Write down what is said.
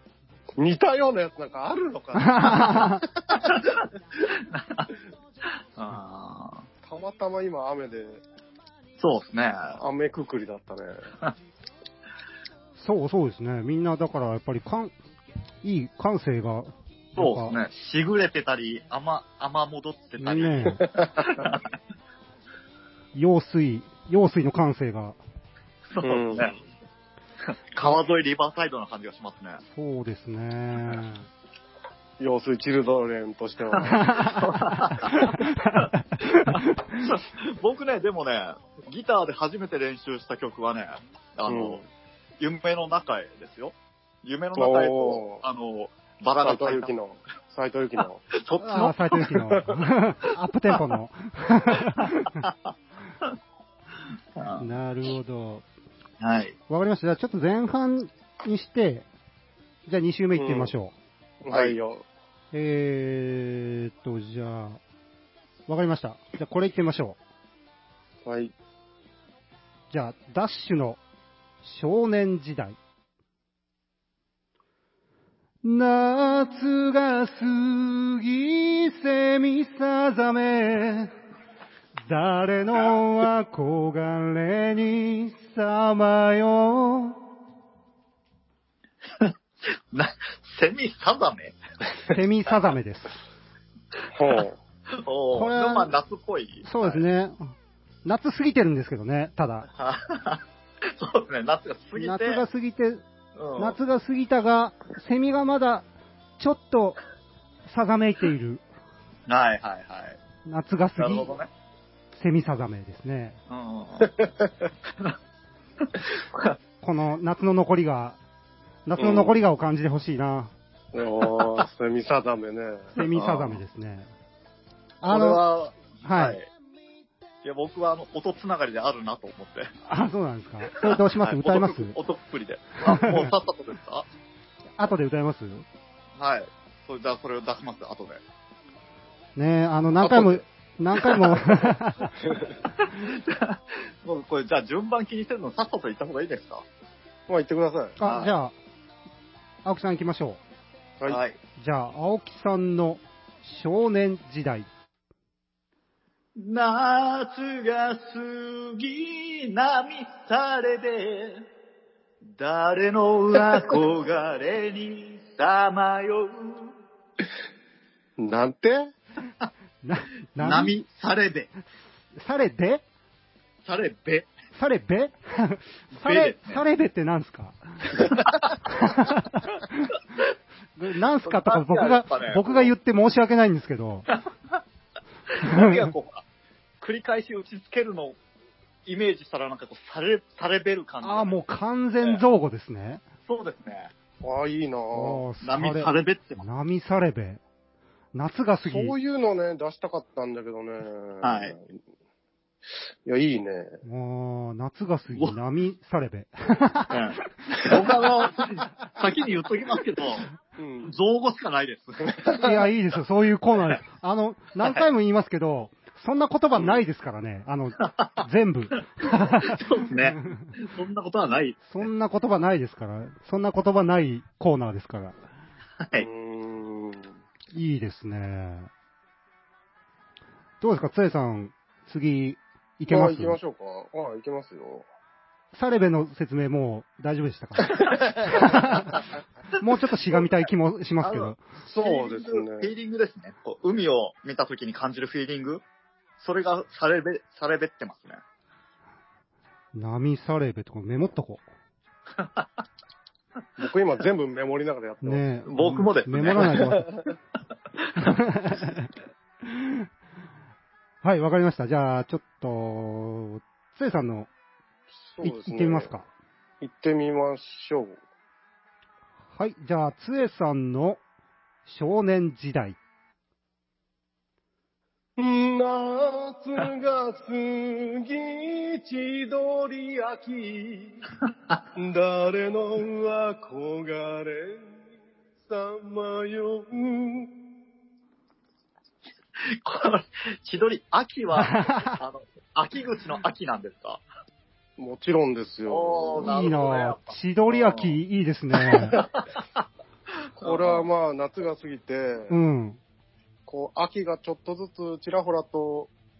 似たようなやつなんかあるのか なーあたまたま今雨で、ー。そうですね。雨くくりだったね。そうそうですね。みんなだからやっぱり感、いい感性が。そうですね。しぐれてたり、雨、雨戻ってたり。ねえ。 用水、用水の感性が。そうですね。 川沿いリバーサイドな感じがしますね。 そうです ね。用水チルドレンとして は。僕ね、でもね、ギターで初めて練習した曲はね、あの、うん夢の中へですよ。夢の中へとお、ーあの、バラが斎咲い藤由た貴。の、斎藤由貴の。そっちあのあ、最低期 の。アップテンポの。なるほど。はい。わかりました。じゃあちょっと前半にして、じゃあ2周目行ってみましょはいはいよ。う。えーっと、じゃあ、わかりました。じゃあこれ行ってみましょはい。う。じゃあ、ダッシュの少年時代。夏が過ぎ、蝉さざめ。誰の憧れにさまよう。な、セミサザメセミサザメです。ほう。おこお。れ でもまあ夏っぽい。そうですね。夏過ぎてるんですけどね、ただ。はい。 そうですね、夏が過ぎて。夏が過ぎて、うん夏が過ぎたが、セミがまだちょっとさざめいている。はいはいはい。夏が過なるぎほ、どね。セミサザメですね。うんうんうん。この夏の残りが、夏の残りがを感じてほしいな。おー、セミサザメね。セミサザメですね。こあれの、は、はい。いや、僕はあの、音つながりであるなと思って。あ、そうなんですか。それどうしますはい歌います音く音っぷりで。あ、もうさっさとです か後で歌いますはい。それじゃあ、それを出します、後で。ねえ、あの、何回後もで、何回 も、もうこれ、じゃあ、順番気にせずのさっさと行った方がいいですかまあ、行ってくださあ、じゃあ、青木さん行きましょう。い。はい。い。じゃあ、青木さんの少年時代。夏が過ぎ、波されで、誰の憧れにさまよう。なんてな、波されで、されでされべ。されべされべです、ねされべってなんすかなんすかとか僕やっがぱね、僕が言って申し訳ないんですけど。波がこう、 繰り返し打ちつけるのをイメージしたらなんかこう、され、されべる感じ。ああ、もう完全造語ですね。そうですね。ああ、いいなぁおー波されべって ます。波されべ。夏が過ぎ。そういうのね、出したかったんだけどね。はい。いや、いいね。もう夏が過ぎ、うわ波されべ。ええ僕はあの、先に言っときますけど、うん。造語しかないです。 いや、いいですよ。そういうコーナーです。あの、何回も言いますけど、そんな言葉ないですからね。あの、全部。そうですね。そんなことはない。そんな言葉ないですから。そんな言葉ないコーナーですから。はうい。ーんいいですね。どうですか、つえさん、次、いけまあす行きましょうか。ああ、行きますよ。サレベの説明もう大丈夫でしたか もうちょっとしがみたい気もしますけあどの。そうですフィーリングフィね。ーリングですね。こう海を見た時に感じるフィーリング。それがされべ、されべってますね。 波サレベとかメモっとこ僕今全部メモりながらやってう。ます。ねえ僕もですねメモらないとわかんないはい、わかりました。じゃあ、ちょっと、つえさんの、そういです行ねっ。てみますか。。行ってみましょう。はい、じゃあ、つえさんの少年時代。 夏が過ぎ、千鳥秋。誰の憧れ、さまよう。これ、千鳥、秋 は、あの、秋口の秋なんですかもちろんですおよー。ないいるほどねやなっぱぁ。千鳥秋、いいですね。 これはまあ夏が過ぎて、うん。こう秋がちょっとずつちらほらと、